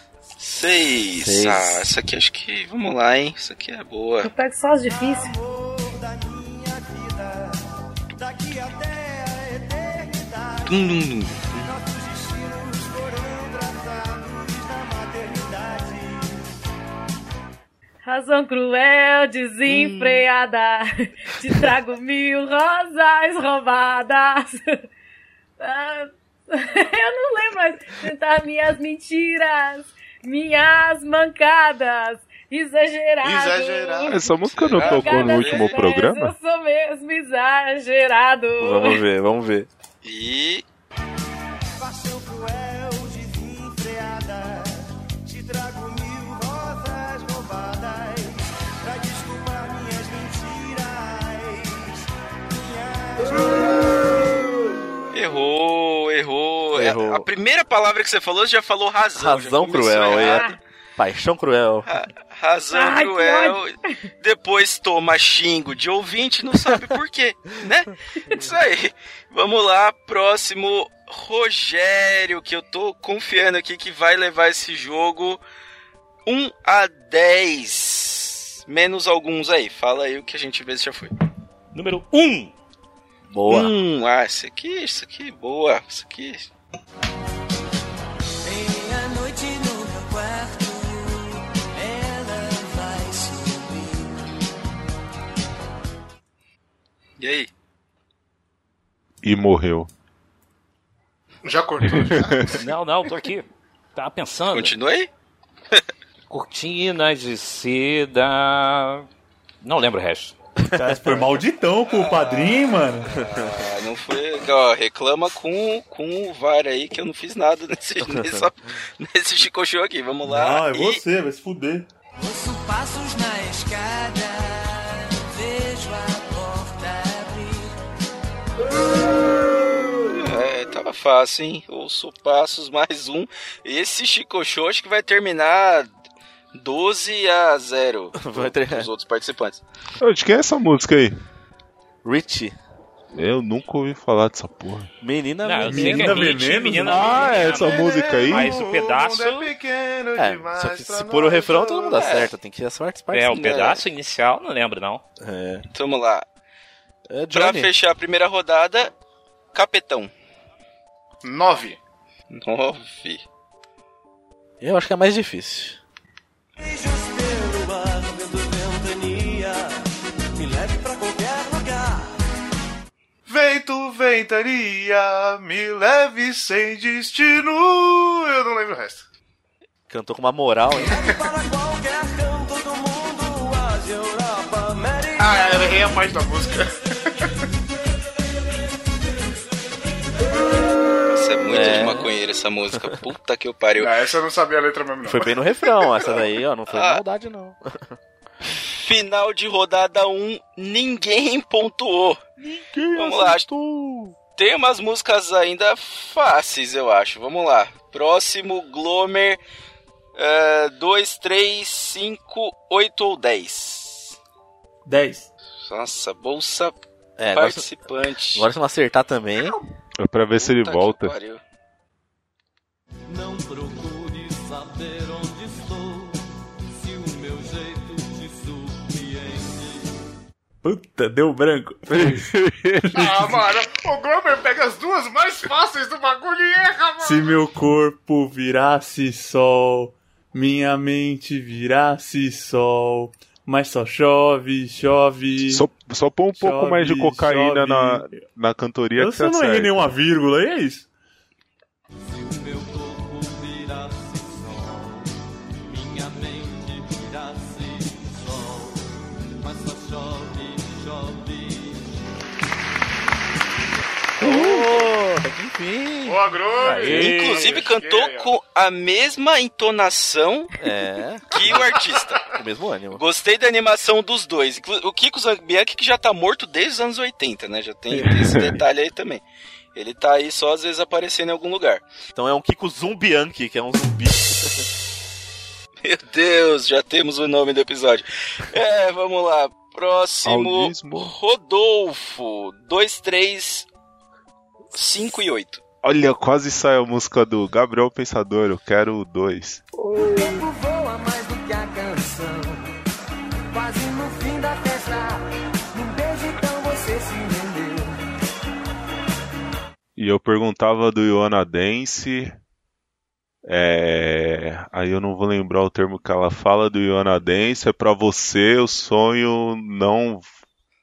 6. Seis. Ah, essa aqui acho que. Vamos lá, hein? Isso aqui é boa. Eu pego Tá só os difíceis. Daqui até a eternidade, Dum, dum, dum. nossos destinos foram traçados na maternidade. Razão cruel, desenfreada. Te trago mil rosas roubadas. Ah, Eu não lembro mais. Tentar minhas mentiras, minhas mancadas. Exagerado. Exagerado. Ah, Essa música não tocou no último Eu programa? sou mesmo exagerado. Vamos ver, vamos ver. E. Paixão cruel, desenfreada. Te trago mil rosas roubadas. Pra desculpar minhas mentiras. Errou, errou. É, A primeira palavra que você falou, você já falou razão. já Razão começou cruel, errado. é. Paixão cruel. Razão Ai, que cruel. Depois toma xingo de ouvinte, não sabe por quê, né? Isso aí. Vamos lá, próximo Rogério, que eu tô confiando aqui que vai levar esse jogo 1 a 10. Menos alguns aí. Fala aí o que a gente vê se já foi. Número 1. Boa. Hum, ah, isso aqui, isso aqui, boa. Isso aqui. Meia-noite no meu quarto. Ela vai subir. E aí? E morreu. Já cortou? Não, não, tô aqui. Tava pensando. Continua aí? Cortinas de seda. Não lembro o resto. Cara, isso foi malditão com o padrinho, mano. Ah, não foi. Ó, reclama com, com o VAR aí que eu não fiz nada nesse, nessa, nesse Chico Show aqui. Vamos lá. Ah, é E- você, vai se fuder. Ouço passos na escada. Vejo a porta abrir. É, tava fácil, hein? Ouço passos mais um. Esse Chico Show acho que vai terminar 12 a 0 Vai ter- os outros participantes. Ô, De quem é essa música aí? Richie. Eu nunca ouvi falar dessa porra. Menina, Tá Não, eu sei que é menina. Menina, Richie, menina, Ah, é essa música aí? Mas o pedaço. É, só que se pôr o refrão, todo mundo acerta. Tem que ir as partes partes. É, o pedaço inicial, não lembro, não. É. Vamos lá. É, Pra Johnny. fechar a primeira rodada, Capetão. 9. 9. Eu acho que é mais difícil. Beijos pelo ar, vendo ventania. Me leve pra qualquer lugar. Vento, ventaria, me leve sem destino. Eu não lembro o resto. Cantou com uma moral, hein? Para qualquer canto do mundo, Ásia, Europa, América. Ah, eu errei a parte da música. Isso é muito É. de maconheiro essa música. Puta que eu pariu. Ah, essa eu não sabia a letra mesmo, não. Foi bem no refrão, essa daí, ó. Não foi Ah. maldade, não. Final de rodada 1, ninguém pontuou. Vamos lá. Tem umas músicas ainda fáceis, eu acho. Vamos lá. Próximo, Glomer. é, 2, 3, 5, 8 ou 10. 10. Nossa, bolsa É, agora se, participante. agora se não acertar também. É pra ver se ele Puta que volta. pariu. Não procure saber onde estou, se o meu jeito te surpreende. Puta, deu branco. Ah, mano, o Grover pega as duas mais fáceis do bagulho e erra, mano. Se meu corpo virasse sol, minha mente virasse sol, mas só chove, chove. Só, só põe um pouco Chove, mais de cocaína chove. na, na cantoria Eu que tá você tá só não errei acerta. nenhuma vírgula, e é isso. Minha mente virasse sol, mas só chove, chove. Enfim. Boa, Grover. Inclusive cantou com a mesma entonação É. que o artista. O mesmo ânimo. Gostei da animação dos dois. Inclu- O Kiko Zambianchi que já tá morto desde os anos 80, né? Já tem tem esse detalhe aí também. Ele tá aí só às vezes aparecendo em algum lugar. Então é um Kiko Zumbianchi, que é um zumbi. Meu Deus, já temos o nome do episódio. É, vamos lá. Próximo. Audismo. Rodolfo. 2, 3, 5 e 8. Olha, quase sai a música do Gabriel Pensador, eu quero o 2. O tempo voa mais do que a canção. Quase no fim da festa, num beijo então você se rendeu. E eu perguntava do Iona Dance. É... Aí eu não vou lembrar o termo que ela fala do Iona Dance. É pra você, o sonho não